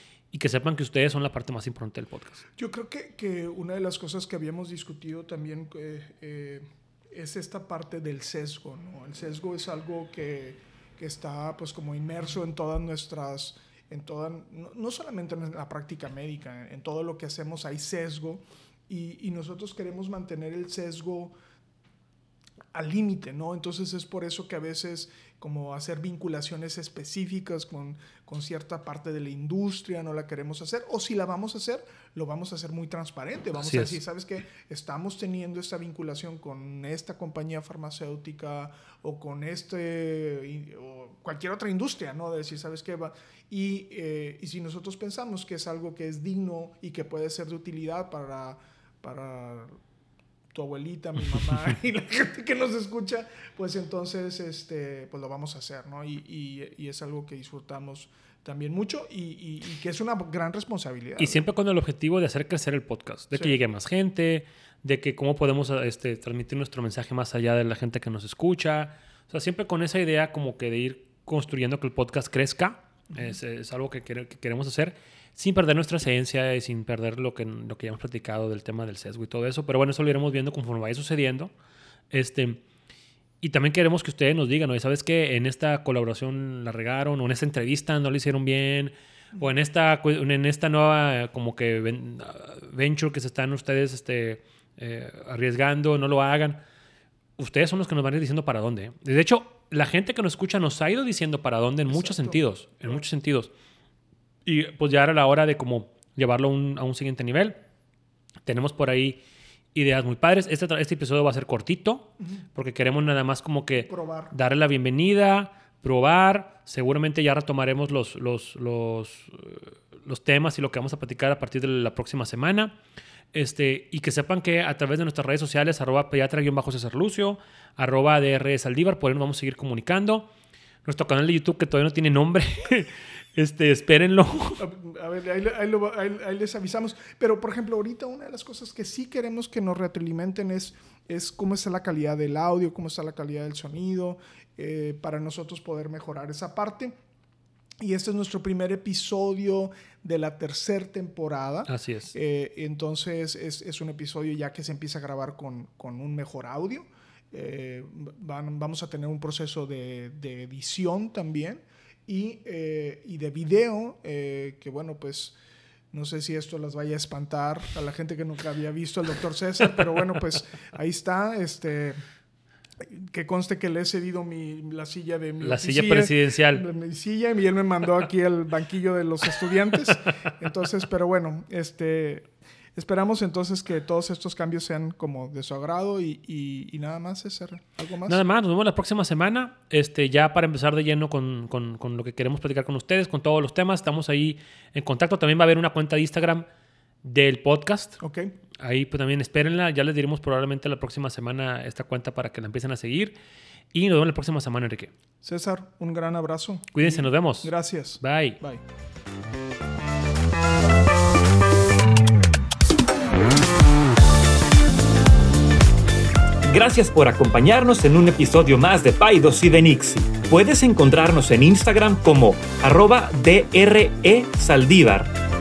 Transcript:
y que sepan que ustedes son la parte más importante del podcast. Yo creo que, que una de las cosas que habíamos discutido también eh, eh, es esta parte del sesgo, ¿no? El sesgo es algo que, que está pues como inmerso en todas nuestras, en toda, no, no solamente en la práctica médica, en todo lo que hacemos hay sesgo y, y nosotros queremos mantener el sesgo al límite, ¿no? Entonces es por eso que a veces como hacer vinculaciones específicas con, con, cierta parte de la industria no la queremos hacer, o si la vamos a hacer, lo vamos a hacer muy transparente. Vamos a decir, ¿sabes qué? Estamos teniendo esta vinculación con esta compañía farmacéutica o con este, o cualquier otra industria, ¿no? De decir, ¿sabes qué? Va? Y, eh, y si nosotros pensamos que es algo que es digno y que puede ser de utilidad para, para tu abuelita, mi mamá y la gente que nos escucha, pues entonces este, pues lo vamos a hacer, ¿no? Y, y, es algo que disfrutamos también mucho y, y, que es una gran responsabilidad. Y siempre con el objetivo de hacer crecer el podcast, de que llegue más gente, de que cómo podemos este, transmitir nuestro mensaje más allá de la gente que nos escucha. O sea, siempre con esa idea como que de ir construyendo que el podcast crezca, es, es, algo que, que queremos hacer sin perder nuestra esencia y sin perder lo que, lo que ya hemos platicado del tema del sesgo y todo eso. Pero bueno, eso lo iremos viendo conforme vaya sucediendo. Este, y también queremos que ustedes nos digan, ¿no? ¿sabes qué? En esta colaboración la regaron, o en esta entrevista no lo hicieron bien, o en esta, en esta nueva como que venture que se están ustedes este, eh, arriesgando, no lo hagan. Ustedes son los que nos van a ir diciendo para dónde. ¿eh? De hecho, la gente que nos escucha nos ha ido diciendo para dónde en muchos sentidos, en muchos sentidos. Y pues ya era la hora de como llevarlo a un siguiente nivel. Tenemos por ahí ideas muy padres. Este, este episodio va a ser cortito porque queremos nada más como que darle la bienvenida, probar. Seguramente ya retomaremos los, los, los, eh, los temas y lo que vamos a platicar a partir de la próxima semana. Este, y que sepan que a través de nuestras redes sociales, arroba pediatra-césar Lucio, arroba DR Saldívar, por ahí nos vamos a seguir comunicando. Nuestro canal de YouTube que todavía no tiene nombre, Este, espérenlo. A ver, ahí, les avisamos. Pero, por ejemplo, ahorita una de las cosas que sí queremos que nos retroalimenten es, es cómo está la calidad del audio, cómo está la calidad del sonido, eh, para nosotros poder mejorar esa parte. Y este es nuestro primer episodio de la tercera temporada. Así es. Eh, entonces, es, es, un episodio ya que se empieza a grabar con, con un mejor audio. Eh, van, vamos a tener un proceso de, de edición también y, eh, y de video, eh, que bueno, pues no sé si esto las vaya a espantar a la gente que nunca había visto al doctor César, pero bueno, pues ahí está, este que conste que le he cedido mi, la silla de mi La silla presidencial. mi silla y él me mandó aquí al banquillo de los estudiantes. Entonces, pero bueno, este Esperamos entonces que todos estos cambios sean como de su agrado y, nada más, César. ¿Algo más? Nada más, nos vemos la próxima semana. Este, ya para empezar de lleno con, lo que queremos platicar con ustedes, con todos los temas. Estamos ahí en contacto. También va a haber una cuenta de Instagram del podcast. Ok. Ahí pues también espérenla. Ya les diremos probablemente la próxima semana esta cuenta para que la empiecen a seguir. Y nos vemos la próxima semana, Enrique. César, un gran abrazo. Cuídense, nos vemos. Gracias. Bye. Bye. Gracias por acompañarnos en un episodio más de Paidos y de Nixie. Puedes encontrarnos en Instagram como arroba DRE Saldívar